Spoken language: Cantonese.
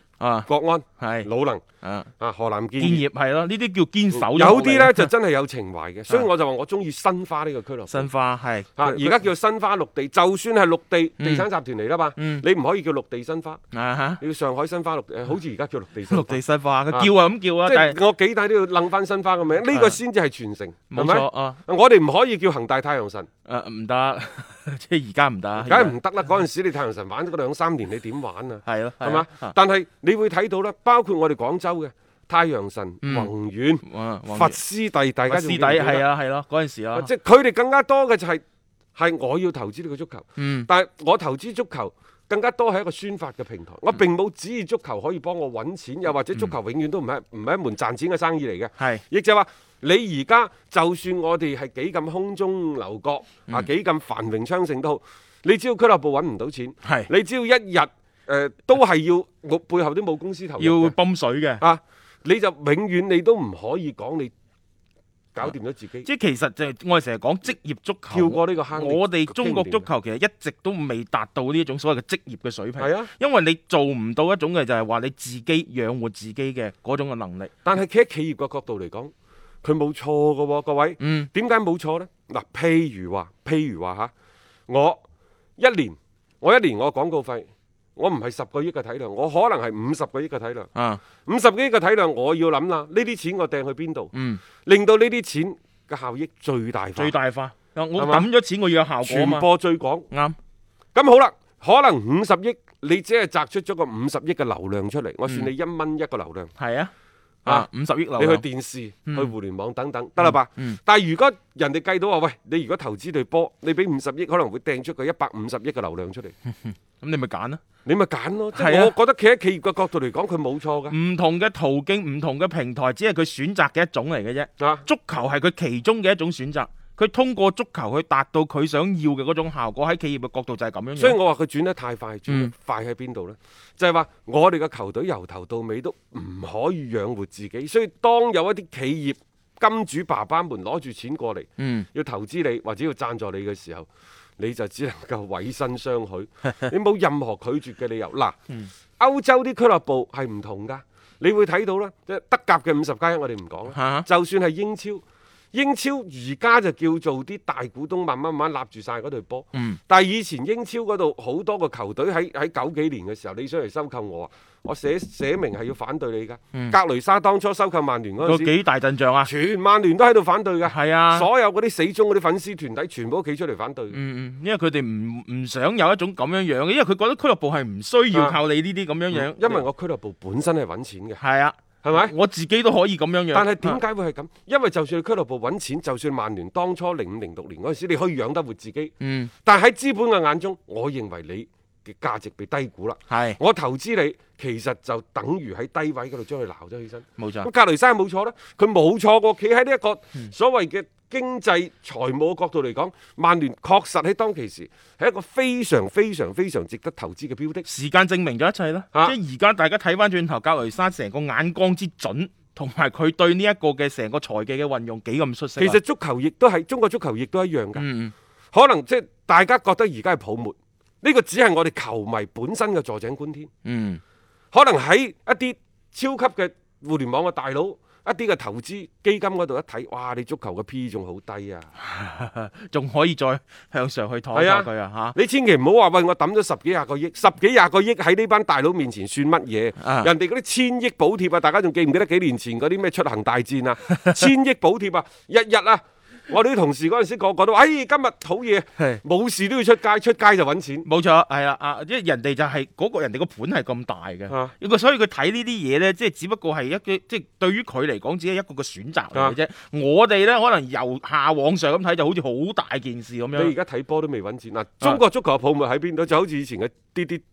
啊，國安、係魯能啊，啊、河南建建業係咯，呢啲叫堅守。有啲呢就真係有情懷嘅，所以我就話我中意申花呢個俱樂部。申花係啊！而家叫申花綠地，就算係綠地嗯地產集團嚟啦嘛，嗯你唔可以叫綠地申花，啊哈你要上海申花綠地，呃好似而家叫綠地申花綠地申花，佢啊叫啊咁叫啊，即但係係我幾大都要楞翻申花嘅名，呢啊個先至係傳承，係冇咪錯？啊，我哋唔可以叫恒大太陽神，誒啊唔得， 即係而家唔得，梗係唔得啦！嗰陣時你太陽神玩咗嗰兩三年，你點玩啊？係咯，係係嘛啊？但係你會睇到咧，包括我哋廣州嘅太陽神、嗯宏遠、啊佛師弟，大家佛仲師弟記唔記得係，啊係咯，嗰陣時咯，即係佢哋更加多嘅就係係我要投資呢個足球，嗯但係我投資足球。更加多係一個宣發嘅平台，嗯我並冇指意足球可以幫我揾錢，又或者足球永遠都唔係唔係一門賺錢嘅生意嚟嘅。係亦就係話，你而家就算我哋係幾咁空中樓閣嗯啊，幾咁繁榮昌盛都好，你只要俱樂部揾唔到錢，係你只要一日誒、呃都係要我背後都冇公司投入要嘅泵水嘅。啊，你就永遠你都唔可以講你搞掂咗自己，即係其實就係我哋成日講職業足球，跳過呢個坑你我哋中國傾唔掂足球其實一直都未達到呢一種所謂嘅職業嘅水平。係啊，因為你做唔到一種嘅就係話你自己養活自己嘅嗰種嘅能力。但係企喺企業嘅角度嚟講，佢冇錯嘅喎，各位。嗯點解冇錯呢？嗱，譬如話，譬如話嚇，我一年我一年我廣告費，我唔係十個億嘅體量，我可能係五十個億嘅體量，啊，五十個億嘅體量我要諗啦，呢啲錢我掟去邊度，嗯，令到呢啲錢嘅效益最大化，最大化。我啊係嘛抌咗錢，我要有效果傳啊嘛。播最廣。啱，咁好啦，可能五十億你只係擲出咗個五十億嘅流量出嚟，我算你一蚊一個流量。係啊，啊啊，五十億你流去量電視、嗯去互聯網等等，得啦吧？嗯但係如果人哋計到話，喂，你如果投資對波，你俾五十億，可能會掟出個一百五十億嘅流量出嚟，咁你咪揀啦。你咪揀啊咯。即嗯係啊係我覺得企喺企業嘅角度嚟講，佢冇錯㗎。唔同嘅途徑、唔同嘅平台，只係佢選擇嘅一種嚟嘅啫。啊，足球係佢其中嘅一種選擇，佢通過足球去達到佢想要嘅嗰種效果。喺企業嘅角度就係咁樣樣。所以我話佢轉得太快，轉得嗯快喺邊度呢？就係話我哋嘅球隊由頭到尾都唔可以養活自己，所以當有一啲企業金主爸爸們攞住錢過嚟，嗯要投資你或者要贊助你嘅時候，你就只能夠委身相 許，你冇任何拒絕嘅理由。嗱，嗯歐洲啲俱樂部係唔同㗎，你會睇到啦，即係德甲嘅五十加一我哋唔講嚇啦，就算係英超。英超而家就叫做啲大股東慢慢慢慢立住晒嗰隊波，嗯但係以前英超嗰度好多個球隊喺喺九幾年嘅時候，你想嚟收購我啊，我寫寫明係要反對你㗎。格雷沙當初收購曼聯嗰有陣時，嗯幾大陣仗啊！全曼聯都喺度反對㗎。係啊，所有嗰啲死忠嗰啲粉絲團體全部都企出嚟反對。嗯嗯，因為佢哋唔唔想有一種咁樣樣嘅，因為佢覺得俱樂部係唔需要啊靠你呢啲咁樣樣，因為我俱樂部本身係揾錢嘅，係啊，係咪？我自己都可以咁樣樣。但係點啊？解會係咁？因為就算你俱樂部揾錢，就算曼聯當初零五零六年嗰陣時，你可以養得活自己，嗯，但係喺資本嘅眼中，我認為你嘅價值被低估啦。係我投資你，其實就等於喺低位嗰度將佢鬧咗起身。冇咁錯，格雷沙冇錯啦，佢冇錯過，企喺呢一個嗯所謂嘅經濟財務嘅角度嚟講，曼聯確實喺當其時係一個非常非常非常值得投資嘅標的。時間證明咗一切啦。啊即係而家大家睇翻轉頭，格雷沙成個眼光之準，同埋佢對呢一個嘅成個財技嘅運用幾咁出色啊。其實足球亦都係中國足球亦都一樣㗎，嗯，嗯可能即係大家覺得而家係泡沫，呢、個只係我哋球迷本身嘅坐井觀天。嗯， 可能喺一啲超級嘅互聯網嘅大佬。一啲嘅投資基金嗰度一睇，哇！你足球嘅 P 仲好低啊！仲可以再向上去抬係啊下佢啊你千祈唔好話喂，我抌咗十幾廿個億，十幾廿個億喺呢班大佬面前算乜嘢？ 啊人哋嗰啲千億補貼啊，大家仲記唔記得幾年前嗰啲咩出行大戰 啊？千億補貼啊，日日啊，我哋啲同事嗰陣時個個都話：，哎，今日好嘢係，冇事都要出街，出街就揾錢。冇錯，係啦啊，即係人哋就係、嗰、個人哋個盤係咁大嘅，啊咁所以佢睇呢啲嘢呢，即係只不過係一個即係對於佢嚟講，只係一個個選擇啊嚟嘅啫。我哋呢，可能由下往上咁睇，就好似好大件事咁你樣。而家睇波都未揾啊錢嗱，中國足球嘅泡沫喺邊度？就好似以前嘅啲啲，即